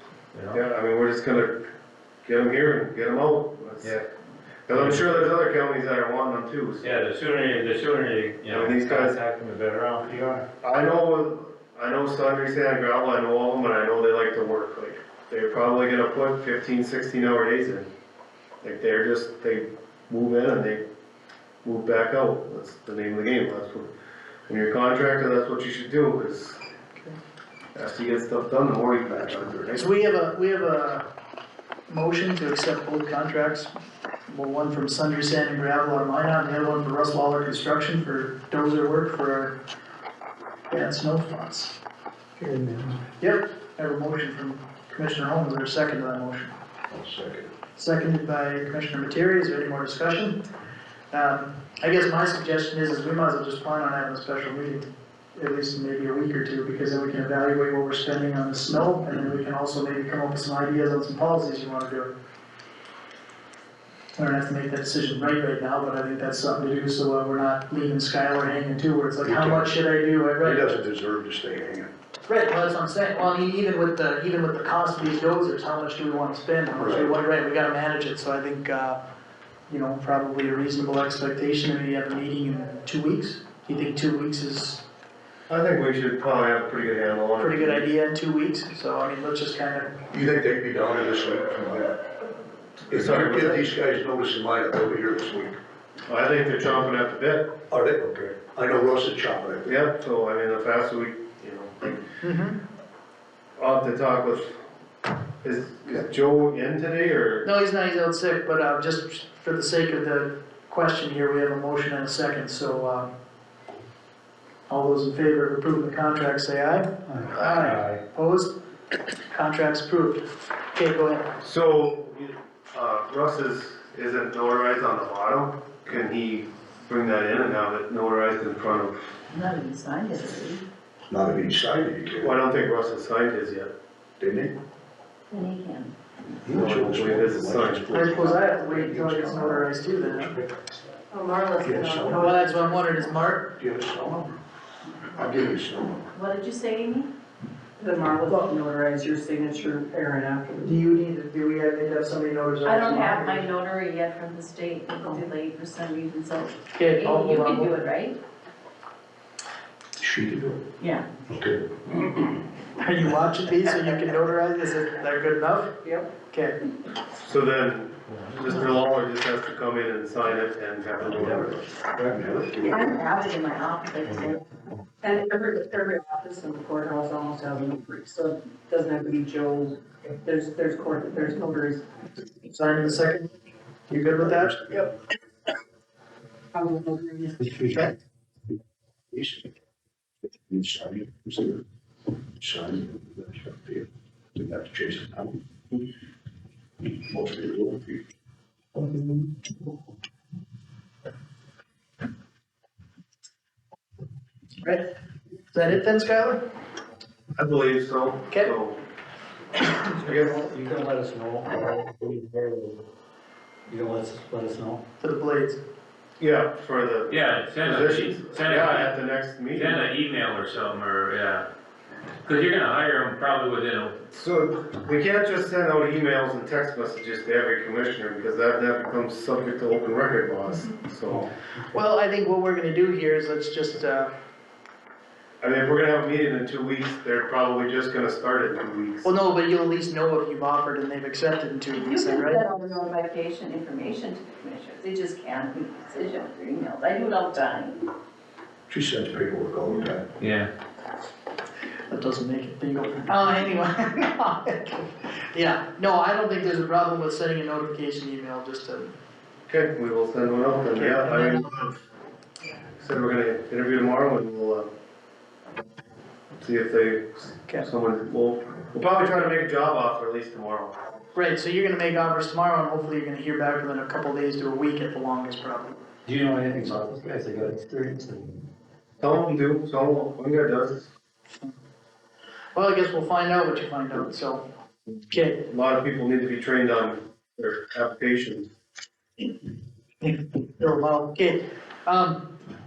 you know? Yeah, I mean, we're just gonna get them here and get them out. That's- Yeah. Cause I'm sure there's other counties that are wanting them too, so. Yeah, the sooner, you- the sooner, you you know, Yeah, these guys- contact them, the better off you are. I know, I know Sundry Sand Gravel, I know all of them, and I know they like to work, like, they're probably gonna put 15, 16 hour days in. Like, they're just, they move in and they move back out, that's the name of the game, that's what, when you're a contractor, that's what you should do, is after you get stuff done, the more you back under, right? so we have a, we have a motion to accept both contracts. Well, one from Sundry Sand and Gravel on Minot, and the other one for Russ Lawler Construction for dozer work for our, yeah, snow plots. Yep, I have a motion from Commissioner Holmes, there's a second to that motion. Seconded by Commissioner Materi, is there any more discussion? Um, I guess my suggestion is, is we might as well just plan on having a special meeting, at least maybe a week or two, because then we can evaluate what we're spending on the snow, and then we can also maybe come up with some ideas on some policies you wanna do. I don't have to make that decision right right now, but I think that's something to do, so uh, we're not leaving Skylar hanging too, where it's like, how much should I do, I read. He doesn't deserve to stay hanging. Right, well, that's what I'm saying, well, I mean, even with the, even with the cost of these dozers, how much do we wanna spend, how much do we want, right, we gotta manage it, so I think, uh, you know, probably a reasonable expectation, that we have a meeting in two weeks, do you think two weeks is I think we should probably have a pretty good handle a on it. pretty good idea in two weeks, so, I mean, let's just kinda, You think they'd be down here this week? If you give these guys notice in mind, they'll be here this week. I think they're chomping at the bit, Are they? Okay. I know Russ is chopping it. Yeah, so I mean, the faster we, you know, Mm-hmm. I'll have to talk with, is, is Joe in today or? no, he's not, he's out sick, but, uh, just for the sake of the question here, we have a motion and a second, so, uh, all those in favor of approving the contract, say aye. Aye. Opposed? Contract's approved. Okay, go ahead. So, uh, Russ is, isn't notarized on the bottom, can he bring that in and have it notarized in front of? Not even signed it, already. Not if he signed it, he Well, I did. don't think Russ has signed his yet, Didn't and he can. he? He was No, I believe this is signed. I suppose I have to wait until it gets notarized too then. huh? Oh, Marla's Yes, gonna- so- Well, that's what I'm wondering, is Mark, Do you have his cell number? I'll give you his cell number. What did you say, Amy? The Marla will notarize your signature, Aaron, after do you need, to- do we have, need to have somebody notarize? I don't have my notary yet from the state, it was delayed for some reason, so Okay, Amy, I'll you hold can do on. it, right? She can do Yeah. it. Okay. Are you watching these so you can notarize? Is it, they're good enough? Yep. Okay, so then, Mr. Lawler just has to come in and sign it and have it notarized. Yeah. I don't have it in my office, I just- And every, every office in the courthouse almost has a notary, so it doesn't have to be Joe. There's, there's court, there's notaries. sign in a second. You good with that? Yep. I will notarize. You sign it, consider it. Sign it. That's up to you. Didn't have to chase it out. Most of it will be. Right? Is that it then, Skylar? I believe so. Okay. So, You can, you can let us know, or you can- you can let us, let us know. To the blades. Yeah, for the Yeah, send a, positions, send yeah, a, at the next meeting. send an email or something, or, yeah. Cause you're gonna hire them probably within a So we can't just send out emails and text messages to every commissioner because that, that becomes subject to open record laws. Mm-hmm. So, Well, I think what we're gonna do here is let's just, uh, I mean, if we're gonna have a meeting in two weeks, they're probably just gonna start in two weeks. well, no, but you'll at least know if you've offered and they've accepted in two You can weeks, then, send right? all the notification information to the commissioners, they just can't make decisions through emails, I do it all the time. She sends paperwork all the time. Yeah. That doesn't make it legal. Uh, anyway. Yeah, no, I don't think there's a problem with sending a notification email just to, Okay, we will send one out then, yeah, I mean, said we're gonna interview tomorrow and we'll, uh, see if they, Okay. someone, we'll, we'll probably try to make a job offer at least tomorrow. right, so you're gonna make offers tomorrow and hopefully you're gonna hear back within a couple days to a week at the longest probably. Do you know anything about those guys? They got experience and. Some of them do, some of them, one guy does, Well, I guess we'll find out what you find out, so. Okay, a lot of people need to be trained on their applications. well, okay, um,